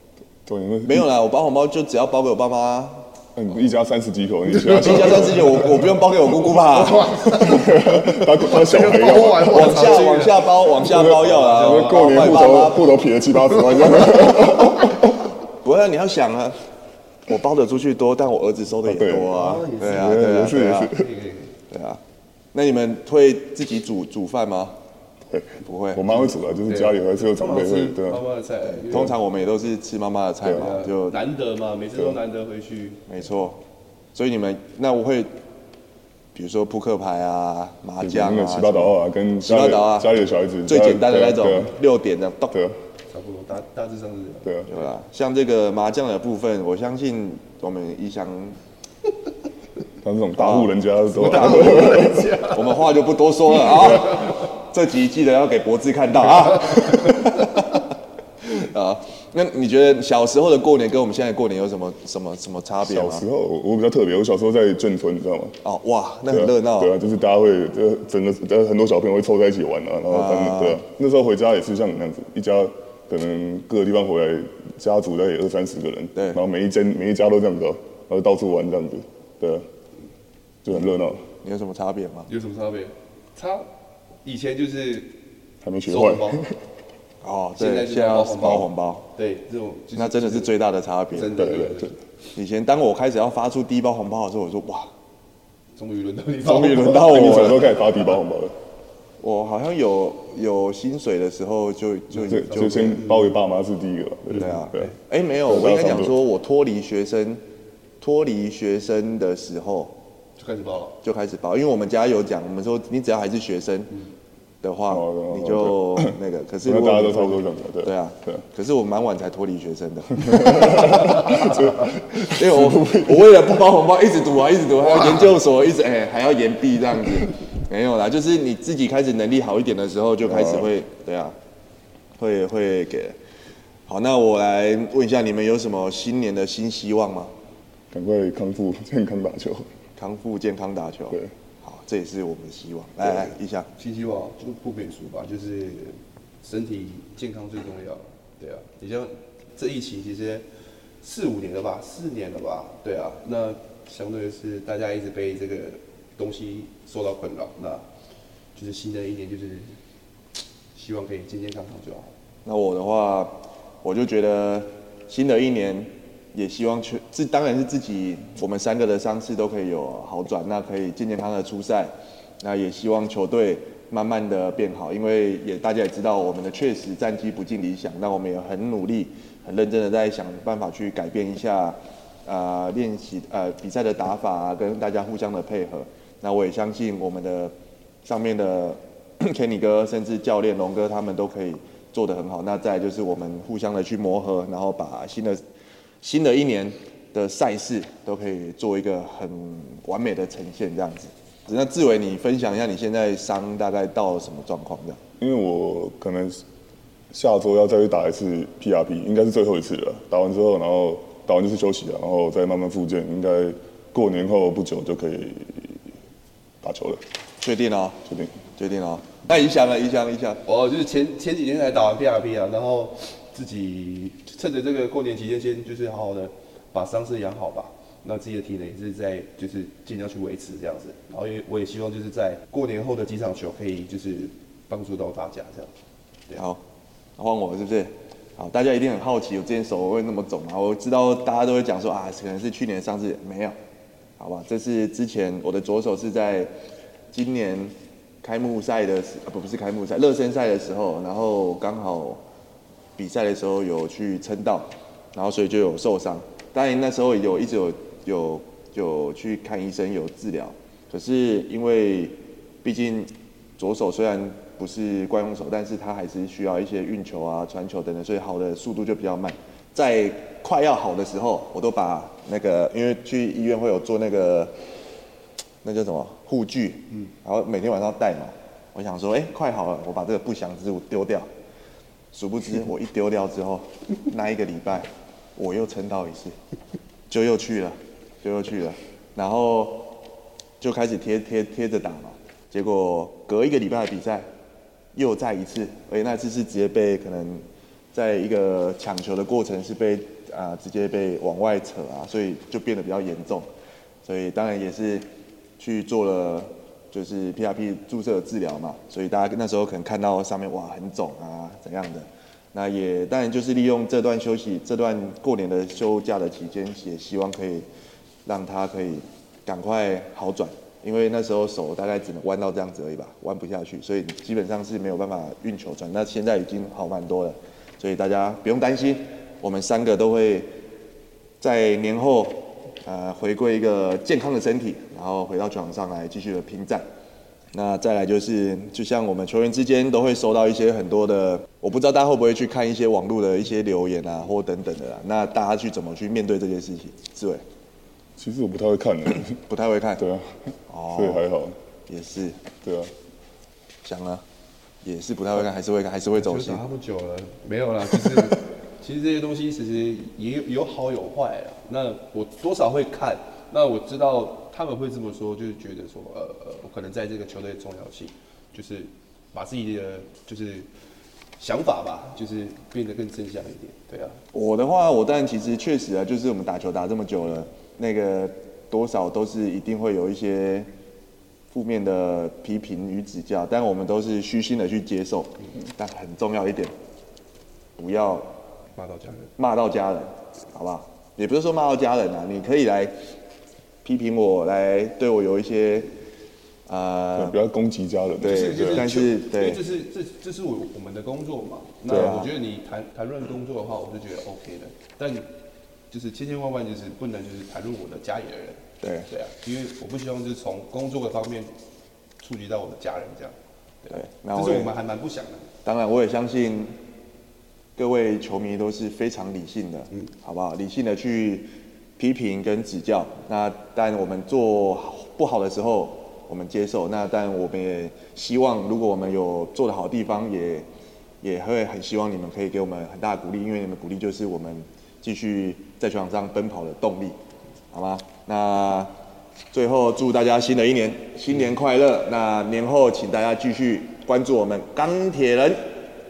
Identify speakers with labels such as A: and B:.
A: 对，你们
B: 没有啦，我包红包就只要包给我爸 妈啊，
A: 那哎你一家三十几口， 你全
B: 一家 三十九，我我不用包给我姑姑吧？
A: 打打小孩 要
C: 完
B: 往下往下包，往下包要
A: 我
B: 啦
A: 们。过年
B: 我
A: 户
B: 爸
A: 头
B: 妈
A: 户头撇了七八十万这样。
B: 不要，你要想啊，我包的出去多，但我儿子收的也多 啊。 对啊，对啊，
A: 哦也是
B: 对啊
A: 也，是，
B: 对啊。那你们会自己煮煮饭 吗？不会
A: 我。妈会煮啊，就是家里还是有长
C: 通
A: 辈
C: 常
A: 会
C: 是
A: 对
C: 妈
A: 啊。
C: 妈的菜，因为
B: 通常我们也都是吃妈妈的菜嘛，就
C: 呃难得嘛，每次都难得回去。
B: 没错。所以你们那我会，比如说扑克牌啊、麻将
A: 那
B: 啊
A: 个，七八岛啊，跟
B: 洗
A: 家
B: 八
A: 里
B: 岛啊，
A: 家里的小孩子
B: 最简单的那
A: 对啊
B: 种，六点这样咚
A: 对啊
C: 差不多，大大致上是这样。
A: 对啊，对啊
B: 对吧？像这个麻将的部分，我相信我们一翔，
A: 像这种大户人家都
B: 哦我们话就不多说了啊。这集记得要给博智看到啊。 啊，那你觉得小时候的过年跟我们现在的过年有什么什么什么差别
A: 小
B: 吗
A: 时？候我我比较特别，我小时候在眷村，你知道吗？
B: 哦，哇，那
A: 对
B: 很
A: 啊
B: 热闹
A: 对。啊，就是大家会，就整个呃很多小朋友会凑在一起玩啊，然后反正对啊，那时候回家也是像你那样子，一家可能各个地方回来，家族大概也二三十个人，
B: 对
A: 然后每一间每一家都这样子哦，然后到处玩这样子，对啊，就很热闹，
B: 你有什么差别吗？
C: 有什么差别？差以前就是
A: 还没学
C: 收
A: 坏
C: 红， 包，
B: 哦，
C: 现在
B: 对，
C: 就
B: 现
C: 是
B: 在要
C: 包红包
B: 包红包，
C: 对这种就是
B: 那真的是最大的差别。
C: 真的
A: 对对对，
B: 以前当我开始要发出第一包红包的时候，我说哇，
C: 终于轮到你，
B: 终于轮到我
A: 哎那你什么
B: 了
A: 时。候开始发低包红包的？
B: 我好像有有薪水的时候就就
A: 对，
B: 就
A: 就先包给爸妈是第一个吧，
B: 对啊
A: 对啊，，
B: 哎没有，
A: 对
B: 我应该
A: 差不
B: 讲
A: 多
B: 说我脱离学生脱离学生的时候
C: 就开始包了。
B: 就开始包，因为我们家有讲，我们说你只要还是学生的话
A: 哦哦哦，
B: 你就那个，可是
A: 那
B: 如果
A: 大家都
B: 你
A: 差不多这样子，对
B: 对啊
A: 对啊，
B: 可是我蛮晚才脱离学生 的，因为我我为了不包红包，一直读啊，一直读，还有研究所，一直哎、还要延毕这样子，没有啦，就是你自己开始能力好一点的时候，就开
A: 嗯
B: 始会，对啊，会会给。好，那我来问一下，你们有什么新年的新希望吗？
A: 赶快康复健康打球，
B: 康复健康打球，
A: 对，
B: 好，这也是我们的希望。来来，一下，
C: 新希望就不免俗吧，就是身体健康最重要。对啊，你像这疫情其实四五年了吧，四年了吧，对啊，那相对的是大家一直被这个东西受到困扰，那就是新的一年就是希望可以健健康康就好。
B: 那我的话，我就觉得新的一年也希望全自当然是自己我们三个的伤势都可以有好转，那可以健健康康的出赛，那也希望球队慢慢的变好，因为也大家也知道我们的确实战绩不尽理想，那我们也很努力、很认真的在想办法去改变一下。呃，练习呃比赛的打法啊，跟大家互相的配合。那我也相信我们的上面的 Kenny 哥，甚至教练龙哥他们都可以做得很好。那再来就是我们互相的去磨合，然后把新的新的一年的赛事都可以做一个很完美的呈现，这样子。那志伟，你分享一下你现在伤大概到什么状况？这样
A: 因为我可能下周要再去打一次 PRP，应该是最后一次了。打完之后，然后打完就是休息了，然后再慢慢复健，应该过年后不久就可以打球了，
B: 确定哦，
A: 确定。
B: 确定哦。那怡翔呢？怡翔，怡翔，
C: 我就是前前几天才打完 PRP 啊，然后自己趁着这个过年期间，先就是好好的把伤势养好吧。那自己的体能也是在就是尽量去维持这样子，然后也我也希望就是在过年后的几场球可以就是帮助到大家这样。
B: 好，换我是不是？好，大家一定很好奇我这件手会那么肿啊！我知道大家都会讲说啊，可能是去年、上次没有，好吧？这是之前我的左手是在今年开幕赛的时，啊不不是开幕赛，热身赛的时候，然后刚好比赛的时候有去撑到，然后所以就有受伤。当然那时候有一直有有有去看医生有治疗，可是因为毕竟左手虽然不是惯用手，但是它还是需要一些运球啊、传球等等，所以好的速度就比较慢。在快要好的时候，我都把那个，因为去医院会有做那个那叫什么护具，嗯，然后每天晚上戴嘛。我想说，哎、快好了，我把这个不祥之物丢掉。殊不知我一丢掉之后，那一个礼拜我又撑到一次，就又去了，就又去了，然后就开始贴贴贴着打嘛。结果隔一个礼拜的比赛又再一次，而且那次是直接被可能在一个抢球的过程是被啊、直接被往外扯啊，所以就变得比较严重。所以当然也是去做了就是 PRP 注射的治疗嘛，所以大家那时候可能看到上面哇很肿啊怎样的，那也当然就是利用这段休息、这段过年的休假的期间，也希望可以让它可以赶快好转，因为那时候手大概只能弯到这样子而已吧，弯不下去，所以基本上是没有办法运球转。那现在已经好蛮多了，所以大家不用担心，我们三个都会在年后呃回归一个健康的身体，然后回到球场上来继续的拼战。那再来就是，就像我们球员之间都会收到一些很多的，我不知道大家会不会去看一些网络的一些留言啊，或等等的啊。那大家去怎么去面对这件事情？志伟
A: 其实我不太会看的，
B: 不太会看，
A: 对啊，
B: 哦
A: 所以还好，
B: 也是
A: 对啊，
B: 想呢，也是不太会看，还是会看，还是会走
C: 就
B: 心
C: 打。那么久了，没有啦，就是 其实这些东西其实也有有好有坏啦。那我多少会看，那我知道他们会这么说，就是觉得说，呃呃，我可能在这个球队的重要性，就是把自己的就是想法吧，就是变得更正向一点，对啊。
B: 我的话，我当然其实确实啊，就是我们打球打这么久了，那个多少都是一定会有一些负面的批评与指教，但我们都是虚心的去接受。但很重要一点，不要
C: 骂到家人，
B: 骂到家人，好不好？也不是说骂到家人啊，你可以来批评我，来对我有一些
A: 对
B: 呃
A: 不要攻击家人，
B: 对
C: 就是
B: 但
C: 就是因为
B: 对
C: 这是这这是我我们的工作嘛。那
B: 对啊
C: 我觉得你谈谈论工作的话，我就觉得 OK 的，但就是千千万万就是不能就是谈论我的家里的人。
B: 对
C: 对啊，因为我不希望就是从工作的方面触及到我的家人这样，
B: 对，那
C: 这
B: 我
C: 是我
B: 也
C: 们还蛮不想的。
B: 当然，我也相信各位球迷都是非常理性的，嗯，好不好？理性的去批评跟指教。那但我们做好不好的时候，我们接受。那但我们也希望，如果我们有做的好地方，也也会很希望你们可以给我们很大的鼓励，因为你们鼓励就是我们继续在球场上奔跑的动力，好吗？那最后祝大家新的一年新年快乐。那年后请大家继续关注我们钢铁人，